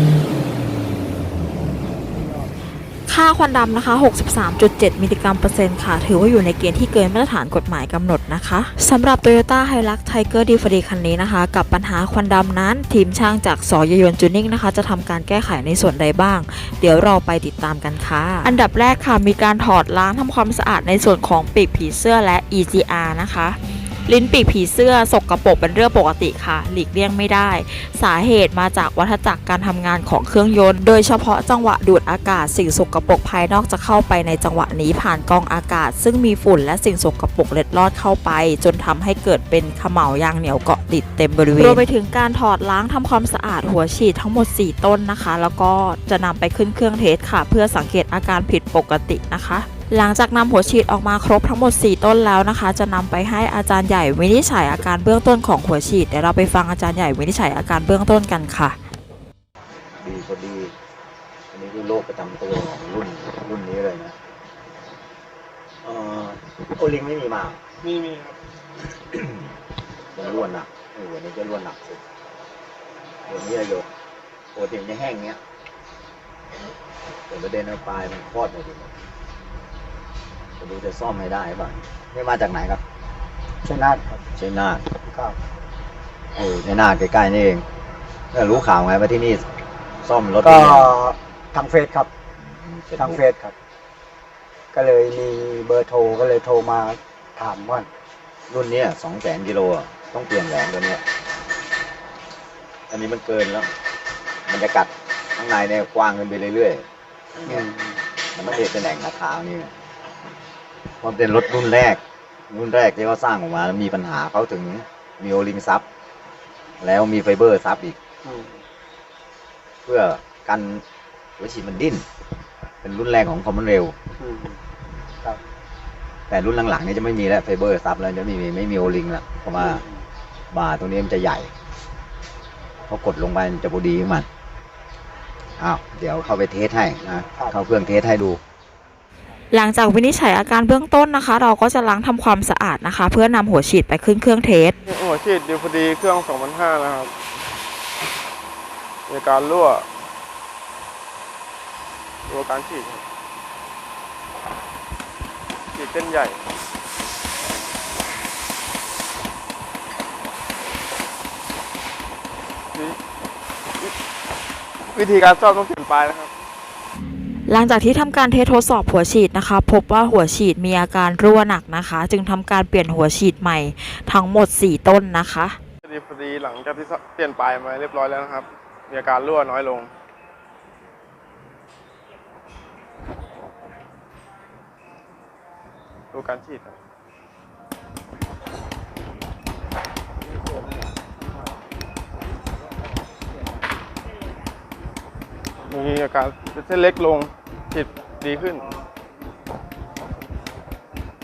ค่าควันดำนะคะ 63.7 มิลลิกรัมเปอร์เซ็นต์ค่ะ ถือว่าอยู่ในเกณฑ์ที่เกินมาตรฐานกฎหมายกำหนดนะคะสำหรับ Toyota Hilux Tiger d ฟ f คันนี้นะคะ กับปัญหาควันดำนั้น ทีมช่างจากสอยยนจูนิ่งนะคะ จะทำการแก้ไขในส่วนใดบ้าง เดี๋ยวเราไปติดตามกันค่ะ อันดับแรกค่ะมีการถอดล้างทำความสะอาดในส่วนของปีกผีเสื้อและ EGR นะคะ ลิ้นปีกผีเสื้อสกรปรกเป็นเรื่องปกติค่ะ หลีกเลี่ยงไม่ได้ สาเหตุมาจากวัฏจักรการทำงานของเครื่องยนต์ โดยเฉพาะจังหวะดูดอากาศสิ่งสกรปรกภายนอกจะเข้าไปในจังหวะนี้ผ่านกองอากาศ ซึ่งมีฝุ่นและสิ่งสกรปรกเล็ดลอดเข้าไป จนทำให้เกิดเป็นเขม่ายางเหนียวเกาะติดเต็มบริเวณรวมไปถึงการถอดล้างทำความสะอาดหัวฉีดทั้งหมด 4 ต้นนะคะ แล้วก็จะนำไปขึ้นเครื่องเทสค่ะ เพื่อสังเกตอาการผิดปกตินะคะ หลังจากนำหัวฉีดออกมาครบทั้งหมด 4 ต้นแล้วนะคะ จะนำไปให้อาจารย์ใหญ่วินิจฉัยอาการเบื้องต้นของหัวฉีดเดี๋ยวเราไปฟังอาจารย์ใหญ่วินิจฉัยอาการเบื้องต้นกันค่ะ ดีก็ดี อันนี้คือโรคประจำตัวของรุ่นรุ่นนี้เลยนะเอ่อโอลิงไม่มีมามีมีครับจะร่วนหนักเออวันนี้จะร่วนหนักสุดวันนี้อะโยกปกติมันจะแห้งเงี้ยแต่ประเด็นเอาปลายมันคลอดไปดิ จะดูจะซ่อมให้ได้ป่ะนี่มาจากไหนครับชยนาทครับชัยนาทครับเออชัยนาทใกล้ๆนี่เองแล้วรู้ข่าวไงว่าที่นี่ซ่อมรถก็ที่นี่ทางเฟซครับทางเฟซครับ ก็เลยมีเบอร์โทรก็เลยโทรมาถามว่ารุ่นเนี้สองแสนกิโลอะต้องเปลี่ยนแหวนตัวเนี้ยอันนี้มันเกินแล้ว มันจะกัดข้างในเนี่ยกว้างขึ้นไปเรื่อยๆอย่างเงี้ยมันต้องเปลี่ยนเป็นแหล่งราคานี่เพราะเป็นรถรุ่นแรก รุ่นแรกที่เขาสร้างออกมาแล้วมีปัญหาเขาถึงมีโอลิงซับแล้วมีไฟเบอร์ซับอีก อืมเพื่อกันหัวฉีดมันดิ้น เป็นรุ่นแรกของคอมมอนเรลอืมครับแต่รุ่นหลังๆนี่จะไม่มีแล้วไฟเบอร์ซับแล้วจะไม่มีไม่มีโอลิงแล้วเพราะว่าบาร์ตรงนี้มันจะใหญ่พอกดลงไปมันจะพอดีของมันอ้าวเดี๋ยวเข้าไปเทสให้นะเข้าเครื่องเทสให้ดู หลังจากวินิจฉัยอาการเบื้องต้นนะคะ เราก็จะล้างทำความสะอาดนะคะ เพื่อนำหัวฉีดไปขึ้นเครื่องเทส หัวฉีดดีพอดีเครื่อง2005นะครับมีการรั่วรัวการฉีดฉีดเส้นใหญ่วิวิธีการซ่อมต้องเปลี่ยนปลายนะครับ หลังจากที่ทำการเทสทดสอบหัวฉีดนะคะ พบว่าหัวฉีดมีอาการรั่วหนักนะคะ จึงทำการเปลี่ยนหัวฉีดใหม่ทั้งหมด 4 ต้นนะคะดีพอดีหลังจากที่เปลี่ยนปลายมาเรียบร้อยแล้วนะครับ มีอาการรั่วน้อยลงดูการฉีดมีอาการเส้นเล็กลง ฉีดดีขึ้น